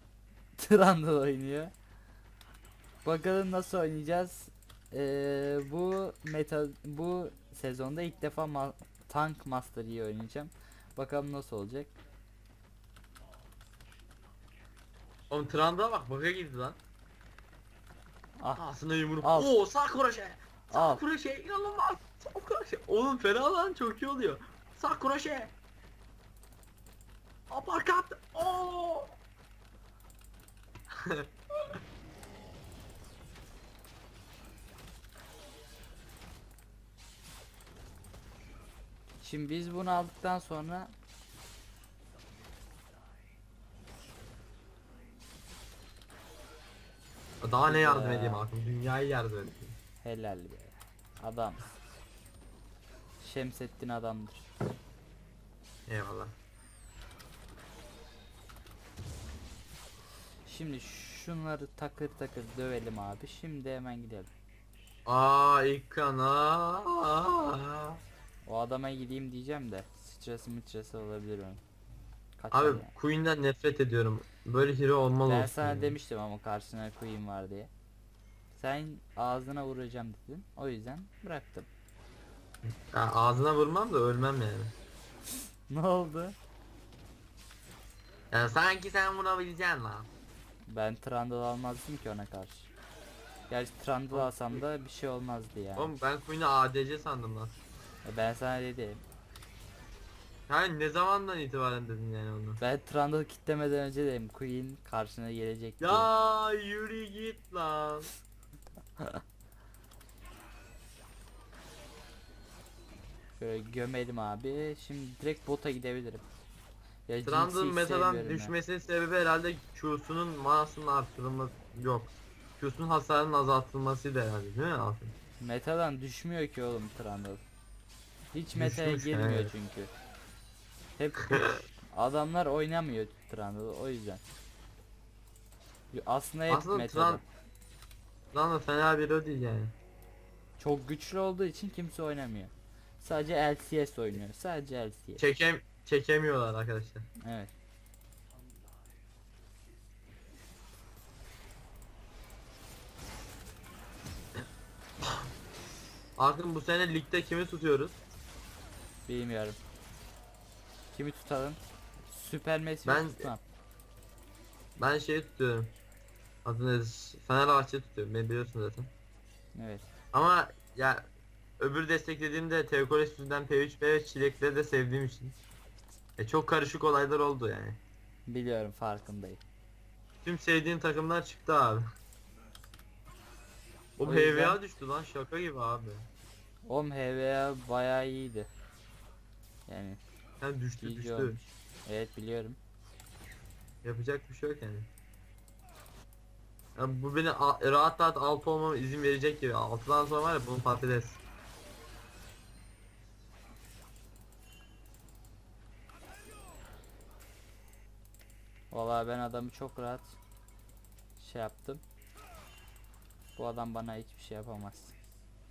Trundle oynuyor. Bakalım nasıl oynayacağız. Ee, bu meta bu sezonda ilk defa ma- Tank Master'ı oynayacağım. Bakalım nasıl olacak. Oğlum Trundle'a bak baka girdi lan. Ah Aslında yumruk. Al. Oo sağ kroşe. Al. kroşe inanılmaz. Sağ kroşe. Oğlum fena lan çok iyi oluyor. Sağ kroşe. Aparkat. Oo. şimdi biz bunu aldıktan sonra Daha ne yardım edeyim Hakan? Dünyayı yardım edeyim. helal be. Adam. Şemsettin adamdır. Eyvallah. Şimdi şunları takır takır dövelim abi. Şimdi hemen gidelim. Aa ilk. O adama gideyim diyeceğim de stresi mitresi olabilir onun. Kaçar Abi yani. Queen'den nefret ediyorum. Böyle hero olmalı Ben olsun sana demiştim ama karşısına Queen var diye. Sen ağzına vuracağım dedin. O yüzden bıraktım. Ya ağzına vurmam da ölmem yani. Ne oldu? Yani sanki sen vurabileceksin lan. Ben Trundle almazdım ki ona karşı. Gerçi Trundle alsam da bir şey olmazdı yani. Oğlum ben Queen'i ADC sandım lan. E Ben sana dedim. Yani ne zamandan itibaren dedin yani onu? Ben Trundle kitlemeden önce dedim Queen karşına gelecek diye. Ya yürü git lan. Şöyle gömelim abi. Şimdi direkt bota gidebilirim. Ya Trundle Jinx'i hiç metadan düşmesinin sebebi herhalde Q'sunun manasının artırılması yok. Q'sunun hasarının azaltılmasıydı herhalde değil mi abi? Metadan düşmüyor ki oğlum Trundle. Hiç metaya girmiyor evet. çünkü. Hep adamlar oynamıyor Trundle o yüzden. Aslında hep Aslında metadan. Trundle fena bir o değil yani. Çok güçlü olduğu için kimse oynamıyor. Sadece LCS oynuyor. Sadece LCS. Çekem çekemiyorlar arkadaşlar. Evet. Akın bu sene ligde kimi tutuyoruz? Bilmiyorum. Kimi tutalım? Süper Messi Ben- tutmam. Ben şeyi tutuyorum. Adı nedir? Fenerbahçe tutuyorum. Beni biliyorsun zaten. Evet. Ama ya öbür desteklediğim de Teokoles yüzünden P3 ve Çilekleri de sevdiğim için. E çok karışık olaylar oldu yani. Biliyorum farkındayım. Tüm sevdiğim takımlar çıktı abi. O, O yüzden- HVA düştü lan şaka gibi abi. Om HVA bayağı iyiydi. Yani Yani düştü düştü. olmuş. Evet biliyorum. Yapacak bir şey yok yani. Ya bu beni a- rahat rahat alt olmama izin verecek gibi. Altıdan sonra var ya bunun patates. Vallahi ben adamı çok rahat şey yaptım. Bu adam bana hiçbir şey yapamaz.